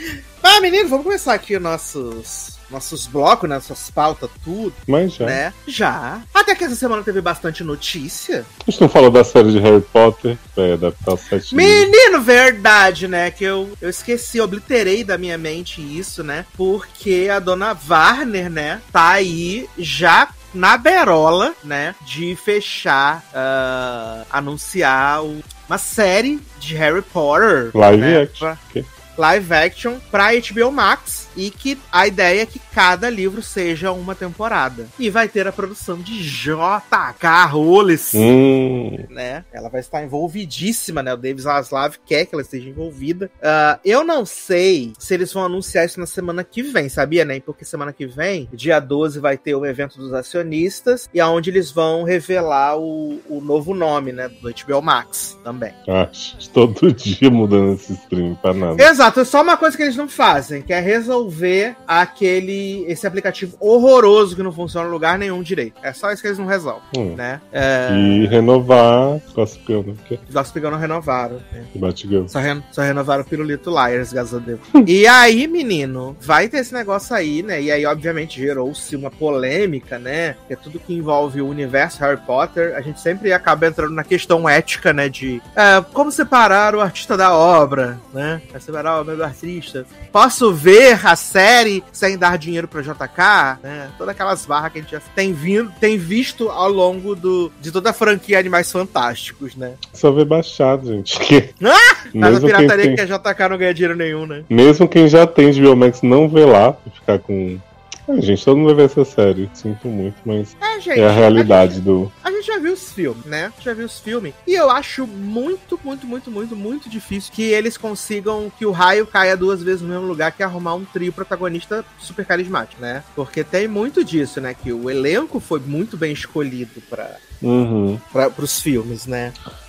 Ah, menino, vamos começar aqui os nossos, nossos blocos, né, nossas pautas, tudo, Mas já. né? Já. Até que essa semana teve bastante notícia. A gente não falou da série de Harry Potter, é, vai adaptar os sete livros. Menino, verdade, né? Que eu, eu esqueci, obliterei da minha mente isso, né? Porque a dona Warner, né, tá aí já na berola, né, de fechar, ah, anunciar o- uma série de Harry Potter. Live né, action. pra- Ok. live action pra HBO Max e que a ideia é que cada livro seja uma temporada. E vai ter a produção de J.K. Rowling Hum, né? Ela vai estar envolvidíssima, né? O Davis Zaslav quer que ela esteja envolvida. Ah, eu não sei se eles vão anunciar isso na semana que vem, sabia, né? Porque semana que vem, dia 12, vai ter o evento dos acionistas e aonde eles vão revelar o, o novo nome, né? Do HBO Max também. acho. Todo dia mudando esse stream pra nada. Exato, é só uma coisa que eles não fazem, que é resolver aquele esse aplicativo horroroso que não funciona em lugar nenhum direito. É só isso que eles não resolvem, Hum. né? E renovar Gossip né? Porque é Os nossos pegando renovaram, né? Batgirl. Só, ren- só renovaram o pirulito Liars, graças a Deus. e aí, menino, vai ter esse negócio aí, né? E aí, obviamente, gerou-se uma polêmica, né? Que é tudo que envolve o universo Harry Potter. A gente sempre acaba entrando na questão ética, né? De é, como separar o artista da obra, né? Vai separar a obra do artista. Posso ver a série sem dar dinheiro pra JK? Né? Todas aquelas barras que a gente já tem, vindo, tem visto ao longo do, de toda a franquia Animais Fantásticos, né? Só ver baixado, gente. Que... Ah! Mas a Mesmo, quem pirataria tem... que a JK não ganha dinheiro nenhum, né? Mesmo quem já tem de Biomax não vê lá, pra ficar com. Ah, gente, todo mundo vai ver essa série. Sinto muito, mas É, gente. é a realidade do. A gente já viu os filmes, né? Já viu os filmes. E eu acho muito, muito, muito, muito, muito difícil que eles consigam que o raio caia duas vezes no mesmo lugar que arrumar um trio protagonista super carismático, né? Porque tem muito disso, né? Que o elenco foi muito bem escolhido para Uhum. pros filmes, né?